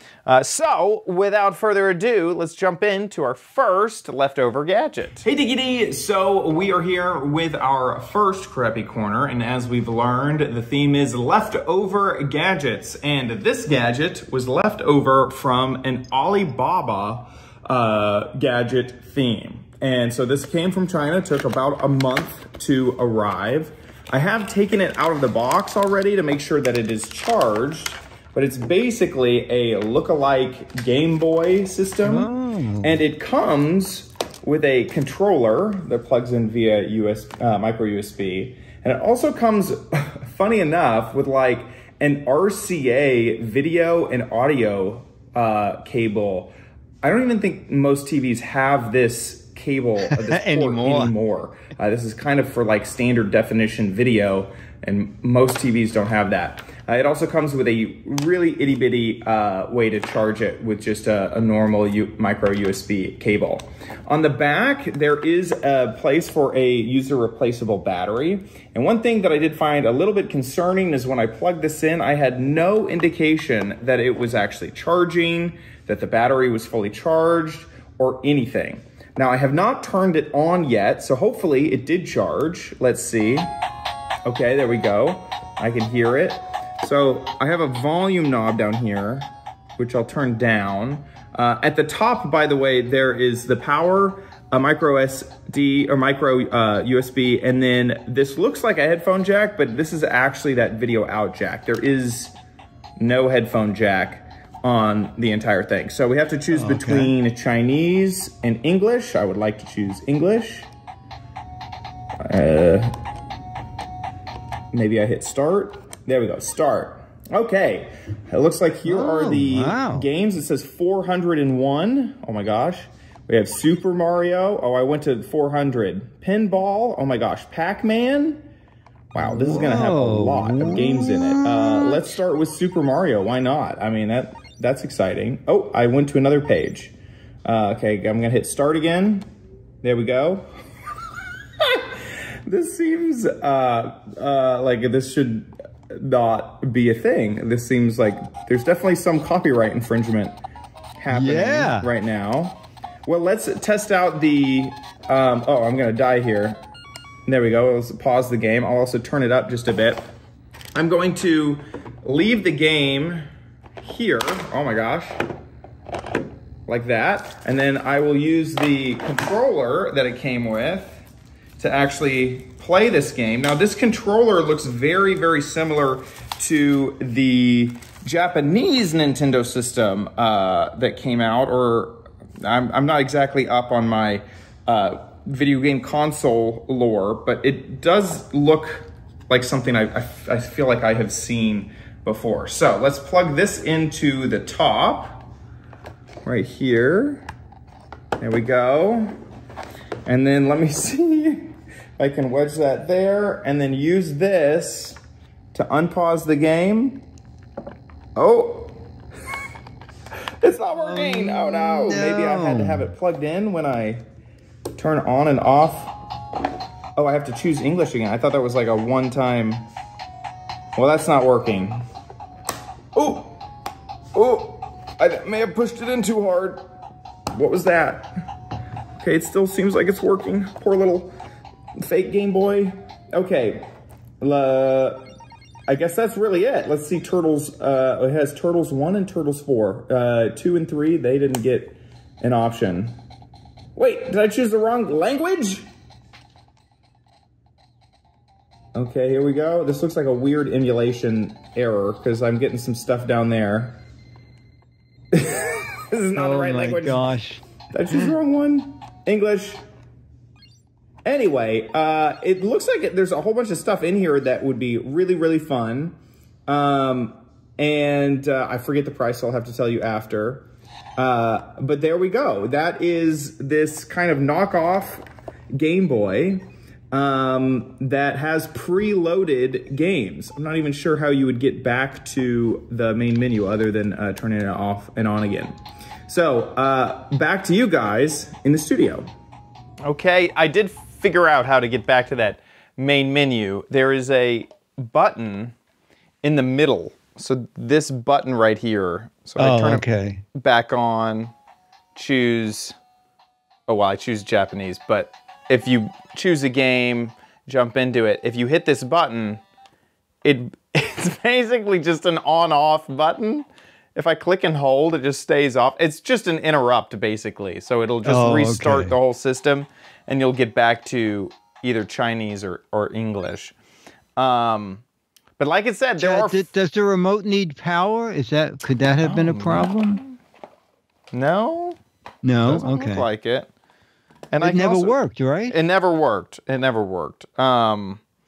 Uh, so, without further ado, let's jump into our first leftover gadget. Hey Diggity! So, we are here with our first Crappy Corner, and as we've learned, the theme is leftover gadgets. And this gadget was left over from an Alibaba uh, gadget theme. And so this came from China, took about a month to arrive. I have taken it out of the box already to make sure that it is charged, but it's basically a look-alike Game Boy system. Oh. And it comes with a controller that plugs in via US, uh, micro USB. And it also comes, funny enough, with like an RCA video and audio uh, cable. I don't even think most TVs have this cable anymore. anymore. Uh, this is kind of for like standard definition video, and most TVs don't have that. Uh, it also comes with a really itty bitty uh, way to charge it with just a, a normal U micro USB cable. On the back, there is a place for a user replaceable battery. And one thing that I did find a little bit concerning is when I plugged this in, I had no indication that it was actually charging, that the battery was fully charged, or anything. Now I have not turned it on yet, so hopefully it did charge. Let's see. Okay, there we go. I can hear it. So I have a volume knob down here. which I'll turn down. Uh, at the top, by the way, there is the power, a micro SD or micro uh, USB, and then this looks like a headphone jack, but this is actually that video out jack. There is no headphone jack on the entire thing. So we have to choose okay. between Chinese and English. I would like to choose English. Uh, maybe I hit start. There we go, start. Okay, it looks like here oh, are the wow. games. It says 401. Oh my gosh. We have Super Mario. Oh, I went to 400. Pinball. Oh my gosh. Pac-Man. Wow, this is gonna have a lot of games in it. Uh, let's start with Super Mario. Why not? I mean, that that's exciting. Oh, I went to another page. Uh, okay, I'm gonna hit start again. There we go. this seems uh, uh, like this should not be a thing. This seems like there's definitely some copyright infringement happening yeah. right now. Well, let's test out the, um, oh, I'm gonna die here. There we go, let's pause the game. I'll also turn it up just a bit. I'm going to leave the game here. Oh my gosh. Like that. And then I will use the controller that it came with to actually play this game. Now this controller looks very, very similar to the Japanese Nintendo system uh, that came out, or I'm, I'm not exactly up on my uh, video game console lore, but it does look like something I, I, I feel like I have seen before. So let's plug this into the top right here. There we go. And then let me see if I can wedge that there and then use this to unpause the game. Oh, it's not working. Oh no. no. Maybe I had to have it plugged in when I turn on and off. Oh, I have to choose English again. I thought that was like a one time. Well, that's not working. Oh, oh, I may have pushed it in too hard. What was that? Okay, it still seems like it's working. Poor little fake Game Boy. Okay, uh, I guess that's really it. Let's see Turtles. Uh, it has Turtles 1 and Turtles 4. Uh, 2 and 3, they didn't get an option. Wait, did I choose the wrong language? Okay, here we go. This looks like a weird emulation error because I'm getting some stuff down there. this is not oh the right language. Oh my gosh. Did I choose the wrong one? English. Anyway, uh, it looks like there's a whole bunch of stuff in here that would be really, really fun. Um, and uh, I forget the price, so I'll have to tell you after. Uh, but there we go. That is this kind of knockoff Game Boy um, that has preloaded games. I'm not even sure how you would get back to the main menu other than uh, turning it off and on again. So uh, back to you guys in the studio. Okay, I did figure out how to get back to that main menu, there is a button in the middle. So this button right here. So I oh, turn okay. it back on, choose, oh well, I choose Japanese, but if you choose a game, jump into it, if you hit this button, it it's basically just an on-off button. If I click and hold, it just stays off. It's just an interrupt, basically. So it'll just oh, restart okay. the whole system and you'll get back to either Chinese or, or English. Um, but like I said, there are. Does the remote need power? Is that could that have oh, been a problem? No. No. Doesn't okay. Look like it. And it I never also, worked, right? It never worked. It never worked. Um,